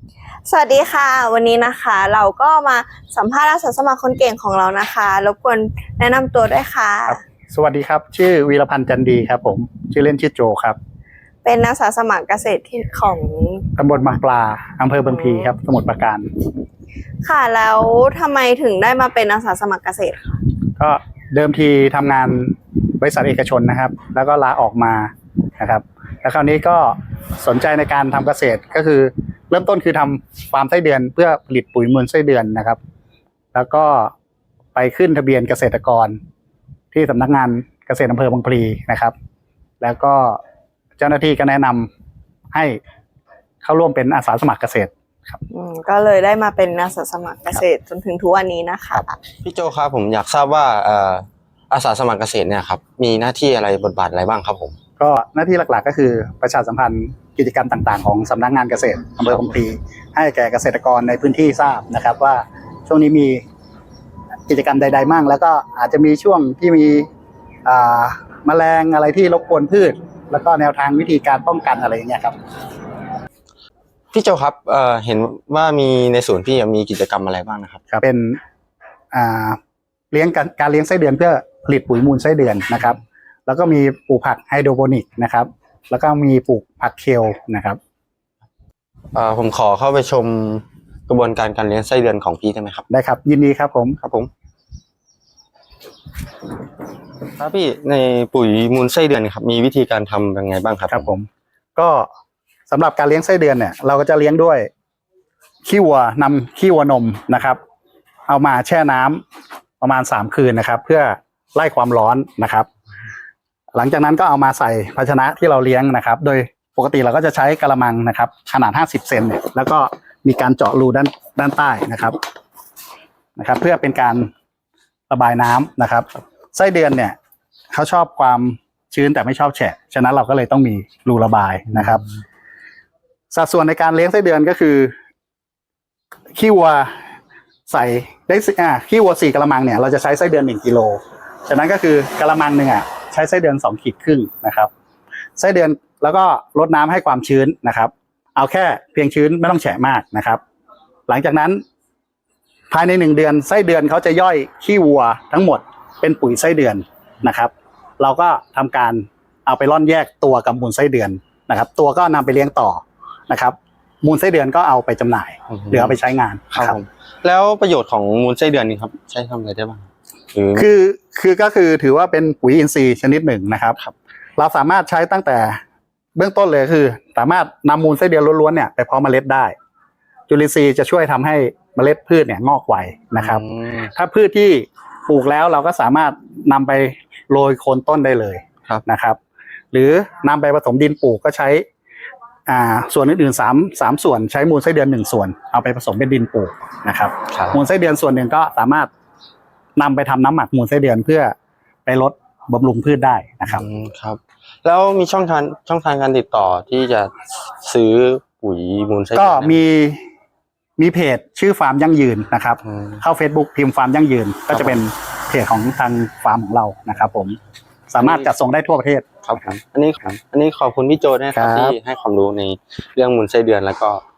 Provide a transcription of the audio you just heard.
สวัสดีค่ะ วันนี้นะคะเราก็มาสัมภาษณ์อาสาสมัครคนเก่งของเรานะคะรบกวนแนะนำตัวด้วยค่ะ ครับ สวัสดีครับ ชื่อวีรพันธ์จันดีครับผม ชื่อเล่นชื่อโจครับเป็นอาสาสมัครเกษตรที่ของตำบลบางปลาอำเภอบางพลีครับสมุทรปราการ ค่ะแล้วทำไมถึงได้มาเป็นอาสาสมัครเกษตรคะก็เดิมทีทำงานบริษัทเอกชนนะครับ แล้วก็ลาออกมานะครับ แล้วคราวนี้ก็สนใจในการทำเกษตรก็คือ เริ่มต้นคือทำฟาร์มไส้เดือน เพื่อผลิตปุ๋ยมูลไส้เดือนนะครับ แล้วก็ไปขึ้นทะเบียนเกษตรกร ที่สำนักงานเกษตรอำเภอบางพลีนะครับ แล้วก็เจ้าหน้าที่ก็แนะนำให้เข้าร่วมเป็นอาสาสมัครเกษตรอืมก็เลยได้มาเป็นอาสาสมัครเกษตรจนถึงทุกวันนี้นะคะพี่โจครับผมอยากทราบว่าเอ่ออาสาสมัครเกษตรเนี่ยครับมีหน้าที่อะไรบทบาทอะไรบ้างครับผม ก็หน้าที่หลักๆก็คือประชาสัมพันธ์กิจกรรมต่างๆ ของสำนักงานเกษตรอำเภอบางพลีให้แก่เกษตรกรในพื้นที่ทราบนะครับ ว่าช่วงนี้มีกิจกรรมใดๆมั่งแล้วก็อาจจะมีช่วงที่มีอ่าแมลงอะไรที่รบกวนพืช แล้วก็แนวทางวิธีการป้องกันอะไรอย่างเงี้ยครับพี่โจครับเอ่อเห็นว่ามีในศูนย์พี่มีกิจกรรมอะไรบ้างนะครับครับเป็นอ่าเลี้ยงการการเลี้ยงไส้เดือนเพื่อผลิตปุ๋ยมูลไส้เดือนนะครับ แล้วก็มีปลูกผักไฮโดรโปนิกนะครับ แล้วก็มีปลูกผักเคลนะครับเอ่อผมขอเข้าไปชมกระบวนการการเลี้ยงไส้เดือนของพี่ได้ไหมครับ ได้ครับ ยินดีครับผม ครับผม ครับพี่ในปุ๋ยมูลไส้เดือนเนยครับ มีวิธีการทำยังไงบ้างครับ ครับผม ก็สำหรับการเลี้ยงไส้เดือนเนี่ย เราก็จะเลี้ยงด้วยขี้วัวนำขี้วัวนมนะครับ เอามาแช่น้ำประมาณสามคืนนะครับ เพื่อไล่ความร้อนนะครับ หลังจากนั้นก็เอามาใส่ภาชนะที่เราเลี้ยงนะครับ โดยปกติเราก็จะใช้กระมังนะครับ ขนาด 50 เซนเนี่ยแล้วก็มีการเจาะรูด้านด้านใต้นะครับนะครับ เพื่อเป็นการระบายน้ำนะครับ ไส้เดือนเนี่ยเขาชอบความชื้นแต่ไม่ชอบแฉะฉะนั้นเราก็เลยต้องมีรูระบายนะครับ สัดส่วนในการเลี้ยงไส้เดือนก็คือขี้วัวใส่ได้สิอ่าขี้วัวสี่กระมังเนี่ยเราจะใช้ไส้เดือนหนึ่งกิโลฉะนั้นก็คือกระมังหนึ่งอะ ใช้ไส้เดือนสองขีดครึ่งนะครับไส้เดือนแล้วก็ลดน้ำให้ความชื้นนะครับ เอาแค่เพียงชื้นไม่ต้องแฉะมากนะครับ หลังจากนั้น ภายในหนึ่งเดือนไส้เดือนเขาจะย่อยขี้วัวทั้งหมดเป็นปุ๋ยไส้เดือนนะครับ เราก็ทำการเอาไปร่อนแยกตัวกับมูลไส้เดือนนะครับ ตัวก็นำไปเลี้ยงต่อนะครับ มูลไส้เดือนก็เอาไปจำหน่ายหรือเอาไปใช้งานครับนะผมแล้วประโยชน์ของมูลไส้เดือนนี่ครับ ใช้ทำอะไรได้บ้าง หรือคือคือก็คือถือว่าเป็นปุ๋ยอินทรีย์ชนิดหนึ่งนะครับครับเราสามารถใช้ตั้งแต่เบื้องต้นเลยคือ สามารถนำมูลไส้เดือนล้วนๆเนี่ยไปเพาะเมล็ดได้ จุลินทรีย์จะช่วยทำให้เมล็ดพืชเนี่ยงอกไวนะครับอืมถ้าพืชที่ปลูกแล้วเราก็สามารถนำไปโรยโคนต้นได้เลยครับนะครับ หรือนำไปผสมดินปลูกก็ใช้อ่าส่วนอื่นๆสามสามส่วนใช้มูลไส้เดือนหนึ่งส่วน เอาไปผสมเป็นดินปลูกนะครับครับมูลไส้เดือนส่วนหนึ่งก็สามารถ นำไปทำน้ำหมักมูลไส้เดือนเพื่อไปลดบำรุงพืชได้นะครับ อืมครับ แล้วมีช่องทางช่องทางการติดต่อที่จะซื้อปุ๋ยมูลไส้เดือนก็ได้ไหมีมีเพจชื่อฟาร์มยั่งยืนนะครับ อืม เข้า Facebook พิมพ์ฟาร์มยั่งยืน ก็จะเป็นเพจของทางฟาร์มของเรานะครับ ผมสามารถจัดส่งได้ทั่วประเทศ ครับผมอันนี้อันนี้ขอบคุณพี่โจด้วยนะครับครับ ที่ให้ความรู้ในเรื่องมูลไส้เดือนแล้วก็